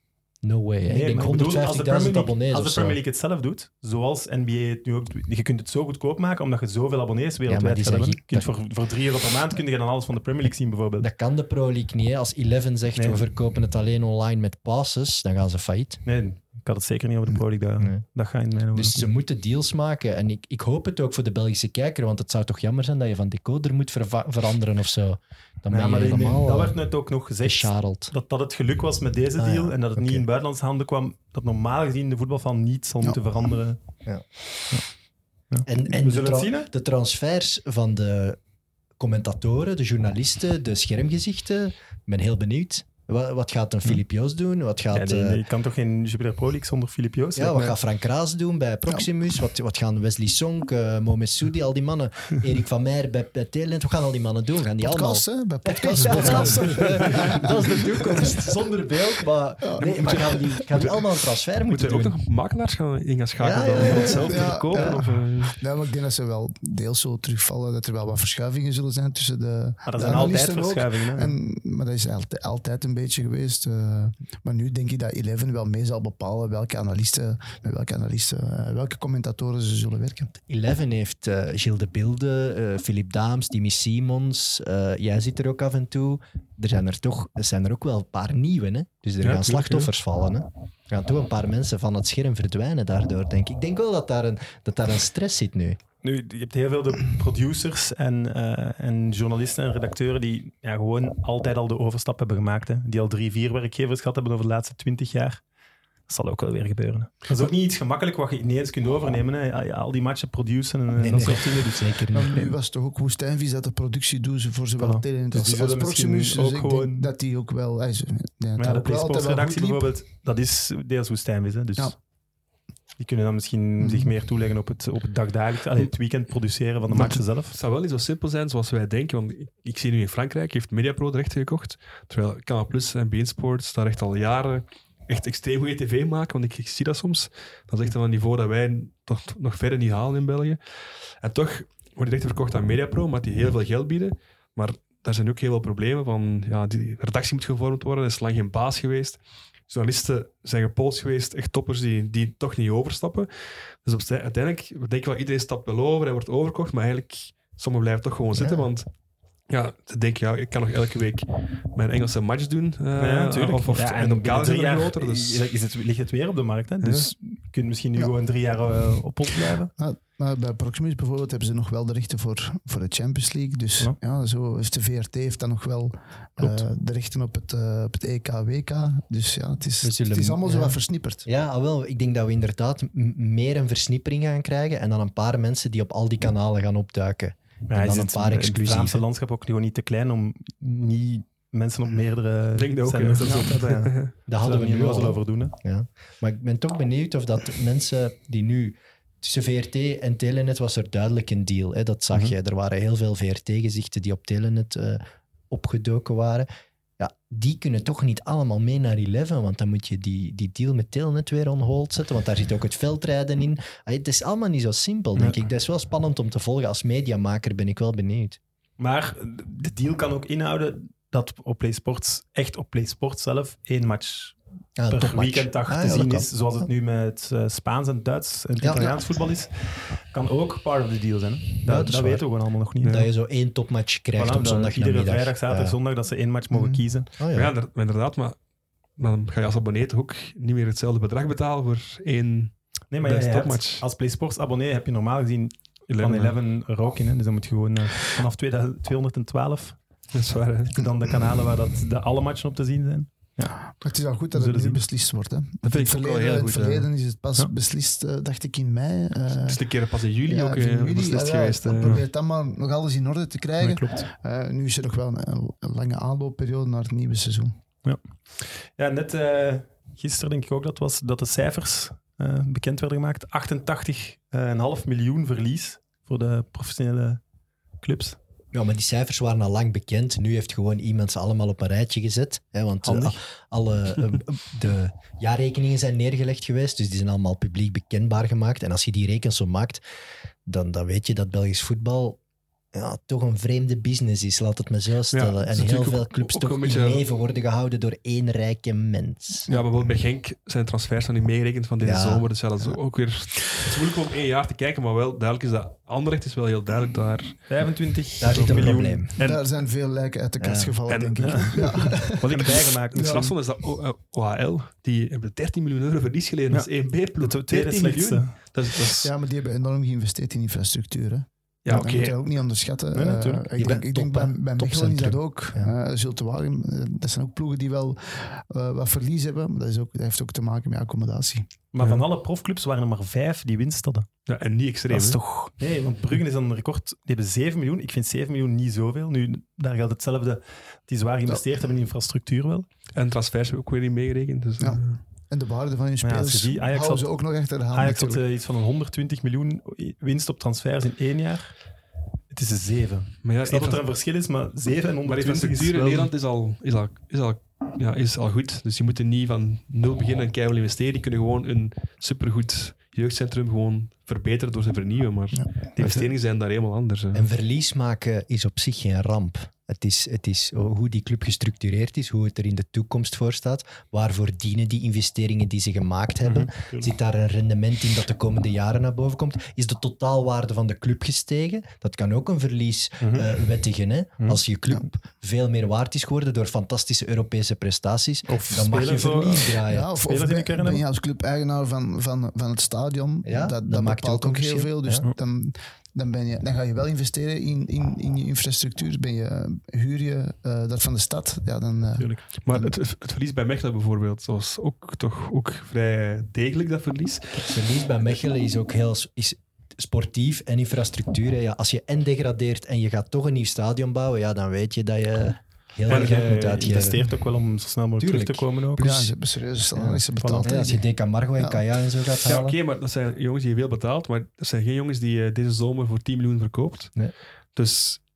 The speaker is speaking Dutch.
No way. Nee, ik denk als de 150.000 Premier League- abonnees Als of de zo. Premier League het zelf doet, zoals NBA het nu ook doet, je kunt het zo goedkoop maken, omdat je zoveel abonnees wereldwijd gi- kunt voor, voor 3 euro per maand kun je dan alles van de Premier League zien, bijvoorbeeld. Dat kan de Pro League niet. Hè. Als Eleven zegt Nee. we verkopen het alleen online met passes, dan gaan ze failliet. Nee, had het zeker niet over de Pro League. Dat, Nee. dat gaat in mijn ogen Dus ze moeten deals maken. En ik, ik hoop het ook voor de Belgische kijker, want het zou toch jammer zijn dat je van decoder moet veranderen of zo. Dan ben Ja, je maar helemaal dat eh, werd net ook nog gezegd. gescharreld. Dat dat het geluk was met deze Ah, deal ja. en dat het niet in buitenlandse handen kwam. Dat normaal gezien de voetbalfan niet zal Ja. moeten veranderen. En, en We de, zullen tra- het zien, hè? de transfers van de commentatoren, de journalisten, de schermgezichten. Ik ben heel benieuwd. Wat, wat gaat een Filip Joos doen? Wat Ja, gaat, nee, eh, nee, je kan toch geen Jupiler Pro League zonder Filip Joos? Ja, wat gaat Frank Raas doen bij Proximus? Wat, wat gaan Wesley Sonk, uh, Mohamed Soudi, al die mannen? Erik van Meijer bij, bij Telenet, wat gaan al die mannen doen? Gaan die Podcast, allemaal... hè? Bij podcast. Ja, podcast. dat is de toekomst, zonder beeld. Maar, nee, maar gaan, die, gaan die allemaal een transfer moeten Moeten we ook doen? nog makelaars gaan, in gaan schakelen Ja, dan ja, ja. om het zelf te Ja, verkopen? ja. Of, eh, Nee, maar ik denk dat ze wel deels zo terugvallen, dat er wel wat verschuivingen zullen zijn tussen de, Maar dat de zijn altijd verschuivingen. En, maar dat is altijd, altijd een beetje geweest. eh, maar nu denk ik dat Eleven wel mee zal bepalen welke analisten, met welke analisten, eh, welke commentatoren ze zullen werken. Eleven heeft eh Gilles de Bilde, eh Philip Daams, Timmy Simons. eh, jij zit er ook af en toe. Er zijn er toch er zijn er ook wel een paar nieuwe. Hè? Dus er Ja, gaan slachtoffers vallen. Hè? Er gaan toch een paar mensen van het scherm verdwijnen daardoor, denk ik. Ik denk wel dat daar een, dat daar een stress zit nu. Nu, je hebt heel veel de producers en, eh, en journalisten en redacteuren die ja, gewoon altijd al de overstap hebben gemaakt. Hè. Die al drie, vier werkgevers gehad hebben over de laatste twintig jaar. Dat zal ook wel weer gebeuren. hè. Dat is ook niet iets gemakkelijk wat je ineens kunt overnemen. Hè. Ja, ja, Al die matchen produceren en Nee, dat nee. soort dingen. Dus Zeker Maar niet. nu was het toch ook Woestijnvies dat de productie doet voor zowel Voilà. Telenet Dus als, Proximus. Dus ook ik gewoon- denk dat die ook wel... Dat ja, dat de liep. bijvoorbeeld, dat is deels woestijnvis. Hè. Dus Ja. Die kunnen dan misschien Mhm. zich meer toeleggen op het, op het dagdagelijks, allee, het weekend produceren van de matchen zelf. Het zou wel niet zo simpel zijn zoals wij denken. Want ik, ik zie nu in Frankrijk heeft Mediapro de rechten gekocht. Terwijl Canal Plus en Bein Sports daar echt al jaren echt extreem goede tv maken. Want ik, ik zie dat soms. Dat is echt een niveau dat wij toch nog verder niet halen in België. En toch worden die rechten verkocht aan Mediapro, omdat die heel veel geld bieden. Maar daar zijn ook heel veel problemen van. Ja, die redactie moet gevormd worden. Er is lang geen baas geweest. Journalisten zijn gepolst geweest, echt toppers die, die toch niet overstappen. Dus op, uiteindelijk, we denken wel, iedereen stapt wel over en wordt overkocht, maar eigenlijk, sommigen blijven toch gewoon zitten, Ja. want ja, ze denken, ja, ik kan nog elke week mijn Engelse match doen. eh, Ja, tuurlijk. Of, of, Ja, en groter. Dus, is het, ligt het weer op de markt. Hè? Dus je kunt misschien nu Ja. gewoon drie jaar eh, op pot blijven. Maar, maar bij Proximus bijvoorbeeld hebben ze nog wel de rechten voor, voor de Champions League. Dus Ja. ja, zo is de VRT heeft dan nog wel eh, de rechten op het, op het EK, WK. Dus ja, het is, zullen- het is allemaal zo ja. wat versnipperd. Ja, ah, wel, ik denk dat we inderdaad meer een versnippering gaan krijgen en dan een paar mensen die op al die kanalen gaan opduiken. Maar dan is een het paar Het exclusieve. Vlaamse landschap ook gewoon niet te klein om niet mensen op meerdere Denk dat ook, zenders ja. Dat hadden we nu wel al. over doen. Hè. Ja. Maar ik ben toch benieuwd of dat mensen die nu... Tussen VRT en Telenet was er duidelijk een deal. Hè? Dat zag Mhm. je. Er waren heel veel VRT-gezichten die op Telenet eh, opgedoken waren. Ja, die kunnen toch niet allemaal mee naar 11, want dan moet je die, die deal met Telnet weer on hold zetten, want daar zit ook het veldrijden in. Het is allemaal niet zo simpel, denk Ja. ik. Dat is wel spannend om te volgen. Als mediamaker ben ik wel benieuwd. Maar de deal kan ook inhouden dat op PlaySports, echt op PlaySports zelf, één match Ah, per weekenddag Ah, te ja, zien is. Zoals het nu met eh, Spaans en Duits en het Ja. Italiaans voetbal is. Kan ook part of the deal zijn. Hè? Dat, weten we gewoon allemaal nog niet. Dat je zo één topmatch krijgt Voilà, op zondag Iedere vrijdag, zaterdag, zondag dat ze één match mogen Mhm. kiezen. Oh, Maar ja. ja, inder- inderdaad, maar dan ga je als abonnee toch ook niet meer hetzelfde bedrag betalen voor één Nee, maar hebt, topmatch. als PlaySports abonnee heb je normaal gezien van 11. 11 er ook in. Hè? Dus dan moet je gewoon eh, vanaf 2000 212 Dat is waar, hè. je dan de kanalen waar dat, de alle matchen op te zien zijn. Maar het is al goed dat het nu beslist wordt. Hè. Dat vind ik ook wel verleden, heel in goed. het ja. verleden is het pas Ja. beslist, eh, dacht ik, in mei. eh, Het is een keer pas in juli ja, ook in eh, juli. beslist Ah, ja, geweest. dan probeer het dan maar nog alles in orde te krijgen. Klopt. Nu is er nog wel een, een lange aanloopperiode naar het nieuwe seizoen. Ja, net eh, gisteren denk ik ook dat was dat de cijfers bekend werden gemaakt. 88,5 miljoen verlies voor de professionele clubs. Ja, maar die cijfers waren al lang bekend. Nu heeft gewoon iemand ze allemaal op een rijtje gezet. Hè, want eh, alle, eh, de jaarrekeningen zijn neergelegd geweest, dus die zijn allemaal publiek bekendbaar gemaakt. En als je die rekensom maakt, dan, dan weet je dat Belgisch voetbal ja, toch een vreemde business is, laat het me zo stellen. en heel veel clubs ook toch in beetje- leven worden gehouden door één rijke mens. Ja, maar bijvoorbeeld bij Genk zijn transfers nog niet meegerekend van deze Ja. zomer. Dus ja, dat is ook weer... Het is moeilijk om één jaar te kijken, maar wel duidelijk is dat Anderlecht is wel heel duidelijk daar. 25 Daar zit een miljoen. probleem. En- Daar zijn veel lijken uit de kast Ja. gevallen, En- denk ik. Ja. Ja. Wat ik bijgemaakt. Het strafste vond is dat O- eh, OHL, die hebben 13 miljoen euro verlies geleden. Ja. Dat is 1B-ploeg. De tweede 13 slechtste. miljoen. Dat is, dat is, ja, ja, maar die hebben enorm geïnvesteerd in infrastructuur. Hè. Oké. Dat moet je ook niet onderschatten. Nee, Eh, natuurlijk. Die ik denk, ik denk bij, bij Mechelen is dat ook. Ja. Eh, Zulte Waregem, eh, dat zijn ook ploegen die wel eh, wat verlies hebben. Maar dat, is ook, dat heeft ook te maken met accommodatie. Maar Ja. van alle profclubs waren er maar vijf die winst hadden. Ja, en niet extreem. Dat is toch... Nee, want Bruggen is dan een record. Die hebben 7 miljoen. Ik vind 7 miljoen niet zoveel. Nu, daar geldt hetzelfde. Die zwaar geïnvesteerd hebben in infrastructuur wel. En transfers hebben ook weer niet meegerekend. Dus, Ja. En de waarde van hun ja, als spelers je ziet, Ajax houden had- ze ook nog achter de hand. Ajax had eh, iets van een 120 miljoen winst op transfers in één jaar. Het is een 7. maar ja, Ik snap dat er een verschil is, maar 7 en maar 120 is infrastructuur in. Nederland is al, is, al, is, al, ja, is al goed. Dus je moet er niet van nul beginnen en keihard investeren. Die kunnen gewoon een supergoed jeugdcentrum gewoon verbeteren door te vernieuwen. Maar Ja. de investeringen zijn daar helemaal anders. hè. En verlies maken is op zich geen ramp. Het is, het is hoe die club gestructureerd is, hoe het er in de toekomst voor staat. Waarvoor dienen die investeringen die ze gemaakt hebben? Zit daar een rendement in dat de komende jaren naar boven komt? Is de totaalwaarde van de club gestegen? Dat kan ook een verlies Mhm. eh, wettigen. Hè? Mhm. Als je club veel meer waard is geworden door fantastische Europese prestaties, Of dan mag je verlies draaien. Ja, of, ben, je als club-eigenaar van, van, van het stadion. Ja, dat dat dat maakt bepaalt ook ook heel veel. Dus Ja. dan, dan, ben je, dan ga je wel investeren in, in, in je infrastructuur. Ben je, huur je eh, dat van de stad. Ja, dan, eh. Maar het, het verlies bij Mechelen bijvoorbeeld, dat was ook, toch ook vrij degelijk, dat verlies. Het verlies bij Mechelen is ook heel is sportief en infrastructuur. hè. Ja, als je en degradeert en je gaat toch een nieuw stadion bouwen, ja, dan weet je dat je heel En geld moet je uitgeven. investeert ook wel om zo snel mogelijk Tuurlijk. terug te komen ook. ja, ze hebben serieuze salarissen Ja, betaald. voilà. Ja, als je Decamargo en Ja. Kaya en zo gaat Ja, halen. oké, maar dat zijn jongens die je veel betaalt, maar dat zijn geen jongens die je deze zomer voor 10 miljoen verkoopt. Nee. Dus